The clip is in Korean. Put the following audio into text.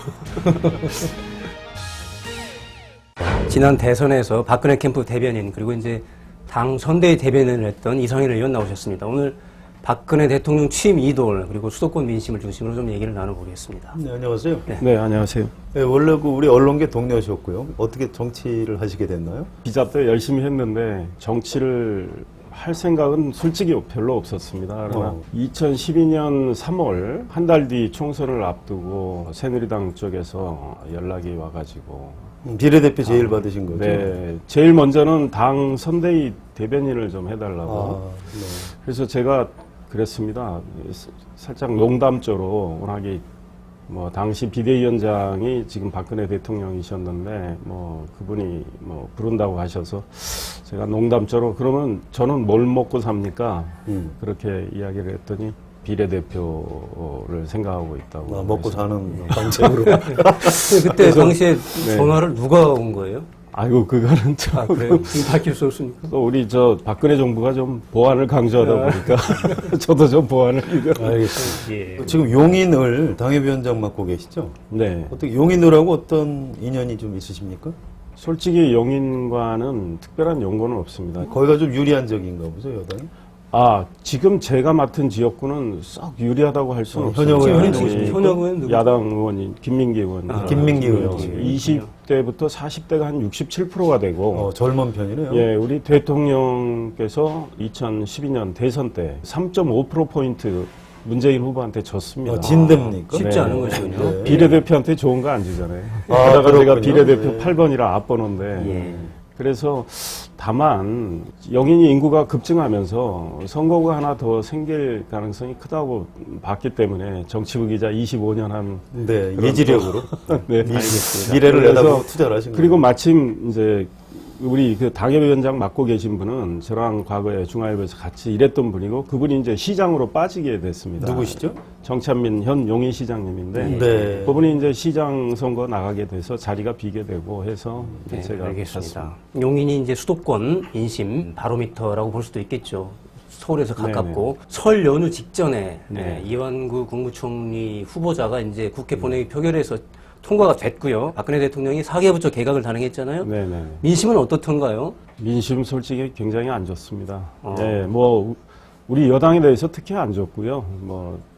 지난 대선에서 박근혜 캠프 대변인 그리고 이제 당 선대위 대변인을 했던 이상일 의원 나오셨습니다. 오늘 박근혜 대통령 취임 이돌 그리고 수도권 민심을 중심으로 좀 얘기를 나눠보겠습니다. 네, 안녕하세요. 네, 안녕하세요. 네, 원래 그 우리 언론계 동료셨고요. 어떻게 정치를 하시게 됐나요? 기자 때 열심히 했는데 정치를 할 생각은 솔직히 별로 없었습니다. 그러나 어. 2012년 3월 한 달 뒤 총선을 앞두고 새누리당 쪽에서 연락이 와가지고 음, 비례대표 제일 받으신 거죠? 네, 제일 먼저는 당 선대위 대변인을 좀 해달라고. 아, 네. 그래서 제가 그랬습니다. 살짝 농담조로 워낙에 뭐 당시 비대위원장이 지금 박근혜 대통령이셨는데 뭐 그분이 뭐 부른다고 하셔서 제가 농담조로 그러면 저는 뭘 먹고 삽니까? 음. 그렇게 이야기를 했더니 비례대표를 생각하고 있다고. 아, 먹고 사는 방식으로. 근데 그때 당시에 네. 전화를 누가 온 거예요? 아이고 그거는 참 아 그래요? 밝힐 수 없습니까? 또 우리 저 박근혜 정부가 좀 보안을 강조하다 보니까 저도 좀 보안을 이거. 알겠습니다. 예. 지금 용인을 당협위원장 맡고 계시죠? 네. 어떻게 용인을하고 어떤 인연이 좀 있으십니까? 솔직히 용인과는 특별한 연고는 없습니다. 거기가 좀 유리한 적인가 보죠, 여당이? 아, 지금 제가 맡은 지역구는 썩 유리하다고 할 수는 어, 없어요. 의원이 누구십니까? 현역 의원 누구? 야당 의원이 김민기 의원. 아, 김민기 의원. 20대부터 40대가 한 67%가 되고 어, 젊은 편이네요. 예, 우리 대통령께서 2012년 대선 때 3.5%포인트 문재인 후보한테 졌습니다. 어, 진대입니까? 쉽지 네. 않은 것이군요. 네. 비례대표한테 좋은 거 안 주잖아요. 아, 게다가 제가 그렇군요. 비례대표 네. 8번이라 앞번호인데 예. 그래서 다만 영인이 인구가 급증하면서 선거가 하나 더 생길 가능성이 크다고 봤기 때문에 정치부 기자 25년 한 네, 예지력으로. 네. 미- 미래를 내다보고 투자를 하신 거예요. 그리고 마침 이제 우리 그 당협위원장 맡고 계신 분은 저랑 과거에 중앙일보에서 같이 일했던 분이고 그분이 이제 시장으로 빠지게 됐습니다. 누구시죠? 정찬민 현 용인시장님인데 네. 그분이 이제 시장 선거 나가게 돼서 자리가 비게 되고 해서 네, 제가 알겠습니다. 갔습니다. 용인이 이제 수도권 인심 바로미터라고 볼 수도 있겠죠. 서울에서 네네. 가깝고 설 연휴 직전에 네. 네, 이완구 국무총리 후보자가 이제 국회 본회의 표결에서 통과가 됐고요. 박근혜 대통령이 사개부처 개각을 단행했잖아요. 네네. 민심은 어떻던가요? 민심 솔직히 굉장히 안 좋습니다. 어. 예, 뭐 우리 여당에 대해서 특히 안 좋고요. 뭐